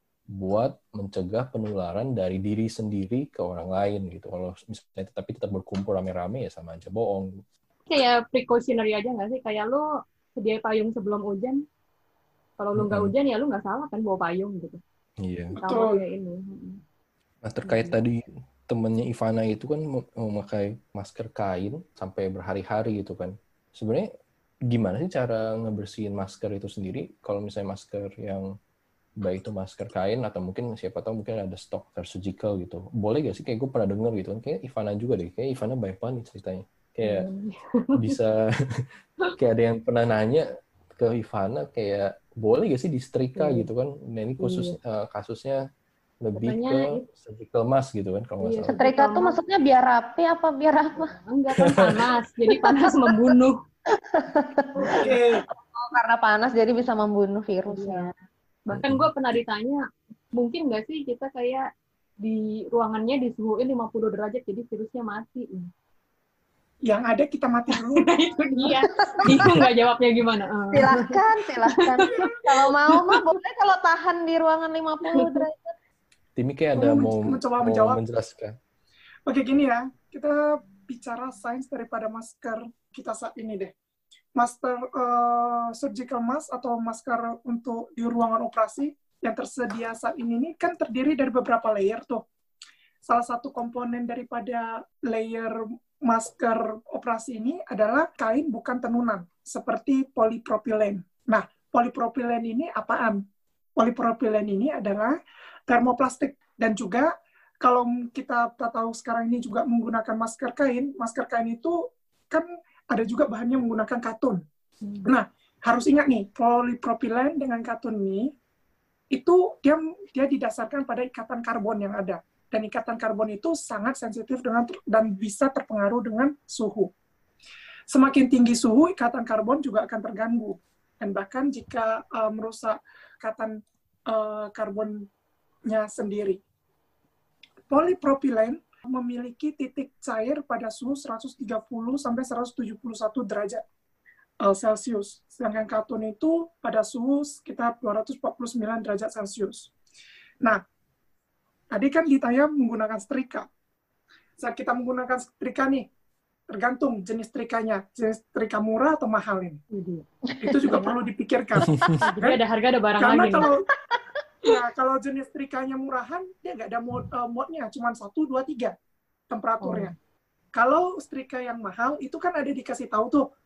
buat mencegah penularan dari diri sendiri ke orang lain gitu. Kalau misalnya tetapi tetap berkumpul rame-rame ya sama aja bohong. kayak precautionary aja nggak sih? Kayak lu sedia payung sebelum hujan. Kalau lu nggak hujan ya lu nggak salah kan bawa payung gitu. Iya. Betul. ini. Nah terkait Hmm. tadi temennya Ivana itu kan mem- memakai masker kain sampai berhari-hari gitu kan. Sebenarnya gimana sih cara ngebersihin masker itu sendiri? Kalau misalnya masker yang baik itu masker kain atau mungkin siapa tahu mungkin ada stok surgical gitu. Boleh gak sih? Kayak gue pernah denger gitu kan. Kayak Ivana juga deh. Kayak Ivana banyak banget ceritanya. Kayak bisa kayak ada yang pernah nanya ke Ivana kayak boleh gak sih disetrika Iya. gitu kan? Nah ini khusus eh, kasusnya lebih Katanya ke itu- surgical mask gitu kan kalau nggak Iya, salah. Setrika tuh maksudnya biar rapi apa biar apa? Enggak kan panas, jadi panas membunuh. Oke, Oh, karena panas jadi bisa membunuh virusnya. Bahkan gue pernah ditanya, mungkin nggak sih kita kayak di ruangannya disuhuin 50 derajat jadi virusnya mati. Yang ada kita mati dulu. Nah itu dia. Bingung nggak jawabnya gimana. Eh. Silahkan, silahkan. kalau mau mah boleh kalau tahan di ruangan 50 derajat. Timi kayak ada Mau mau, men- mencoba mau menjawab. menjelaskan. Oke, gini ya. Kita bicara sains daripada masker kita saat ini deh. Masker eh, surgical mask atau masker untuk di ruangan operasi yang tersedia saat ini nih kan terdiri dari beberapa layer tuh. Salah satu komponen daripada layer masker operasi ini adalah kain bukan tenunan, seperti polipropilen. Nah, polipropilen ini apaan? Polipropilen ini adalah termoplastik dan juga kalau kita tahu sekarang ini juga menggunakan masker kain, masker kain itu kan ada juga bahannya menggunakan katun. Nah, harus ingat nih, polipropilen dengan katun ini itu dia dia didasarkan pada ikatan karbon yang ada. Dan ikatan karbon itu sangat sensitif dengan dan bisa terpengaruh dengan suhu. Semakin tinggi suhu, ikatan karbon juga akan terganggu. Dan bahkan jika eh, merusak ikatan eh, karbonnya sendiri polipropilen memiliki titik cair pada suhu 130 sampai 171 derajat eh, Celcius. Sedangkan katun itu pada suhu sekitar 249 derajat Celcius. Nah, tadi kan ditanya menggunakan setrika. Saat kita menggunakan setrika nih, tergantung jenis setrikanya. Jenis setrika murah atau mahal ini. Itu juga perlu dipikirkan. jadi ada harga ada barang Karena lagi. kalau ya kalau jenis setrikanya murahan dia nggak ada mod, eh, modnya, cuma satu dua tiga temperaturnya. Kalau setrika yang mahal itu kan ada dikasih tahu tuh,